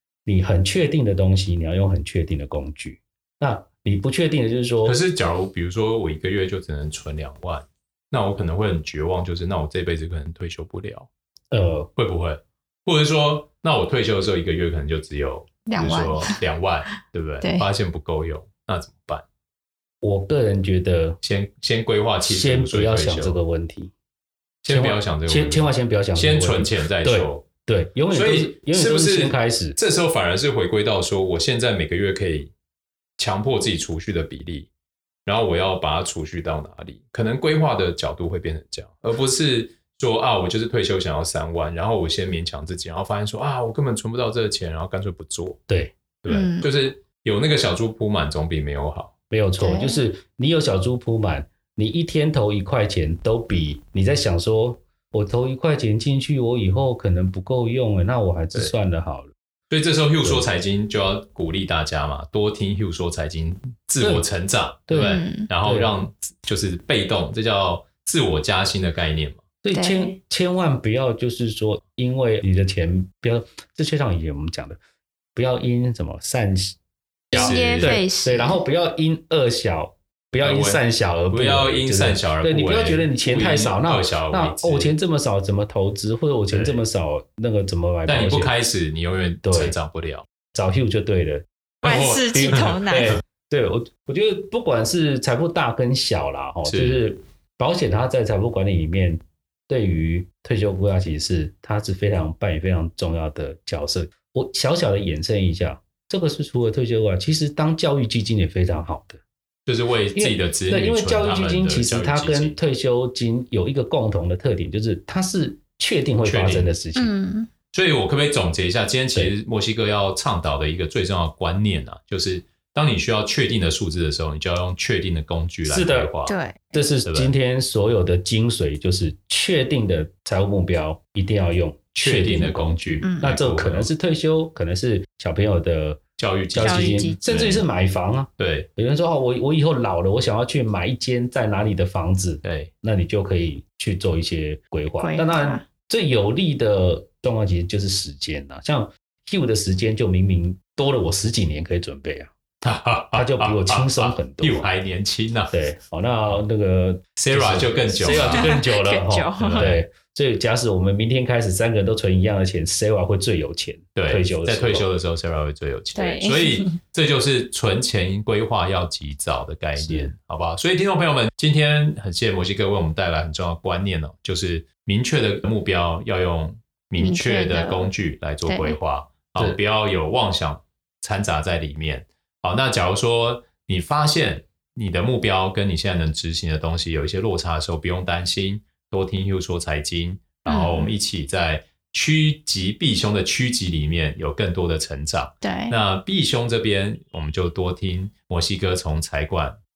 你很确定的东西，你要用很确定的工具。那你不确定的，就是说，可是假如比如说我一个月就只能存两万，那我可能会很绝望，就是那我这辈子可能退休不了，呃，会不会？或者说，那我退休的时候一个月可能就只有两比如万，说两万，对不 对？对发现不够用，那怎么办？我个人觉得先先规划七十先五不岁要退想这休，个问题，先不要想这个问千题千万先不要想这个先问题，存钱再说。对，永远所都以是永远不都是先开始，这时候反而是回归到说，我现在每个月可以强迫自己储蓄的比例，然后我要把它储蓄到哪里？可能规划的角度会变成这样，而不是说啊，我就是退休想要三万，然后我先勉强自己，然后发现说啊，我根本存不到这个钱，然后干脆不做，对，对不对？嗯就是有那个小猪铺满，总比没有好。没有错，对就是你有小猪铺满，你一天投一块钱，都比你在想说，我投一块钱进去，我以后可能不够用了，那我还是对算了好了。所以这时候 Hugh 说财经就要鼓励大家嘛，多听 Hugh 说财经，自我成长，对对不对？嗯然后对让就是被动，这叫自我加薪的概念嘛。所以对千千万不要就是说，因为你的钱不要，这就像以前我们讲的，不要因什么善小因噎是废对食，对，然后不要因恶小，不要因善小而不要因善小而不对为。你不要觉得你钱太少，那不因恶小而那为哦之我钱这么少怎么投资，或者我钱对这么少那个怎么买但你保不险？开始，你永远对成长不了。找 Hugh 就对了。万事起头难，哦对，对我我觉得不管是财富大跟小啦，哦，是就是保险它在财富管理里面，对于退休规划其实是它是非常扮演非常重要的角色。我小小的衍生一下，这个是除了退休规划，其实当教育基金也非常好的。就是为自因己为的子对，女因为存教育他基们金的其实教育它基跟金退休金有一个共同的特点，就是它是确定会确定发生的事情。嗯，所以我可不可以总结一下，今天其实墨西哥要倡导的一个最重要的观念啊，就是当你需要确定的数字的时候，你就要用确定的工具来是的规划。对，这是对吧今天所有的精髓，就是确定的财务目标一定要用确定的工具，嗯那这可能是退休，可能是小朋友的教育基教育基育基金金，甚至于是买房啊。对有人说哦，我我以后老了，我想要去买一间在哪里的房子，对那你就可以去做一些规划。规划那当然，最有利的状况其实就是时间啊，像 Hugh 的时间就明明多了我十几年可以准备 啊，他就比我轻松很多。又啊还年轻啊呢、对，好，那那个 Sarah 就更久了 Sarah 就更久了更久 哈，对。所以，假使我们明天开始三个人都存一样的钱，Sarah 会最有钱。对，退休的在时候退休的时候，Sarah 会最有钱。对所以这就是存钱规划要及早的概念是，好不好？所以听众朋友们，今天很谢谢墨西哥为我们带来很重要的观念哦，就是明确的目标要用明确明确的的工具来做对规划，好，是不要有妄想掺杂在里面。好，那假如说你发现你的目标跟你现在能执行的东西有一些落差的时候，不用担心，多听 Hugh 说财经，然后我们一起在趋吉避凶的趋吉里面有更多的成长。对，那避凶这边，我们就多听墨西哥从财管，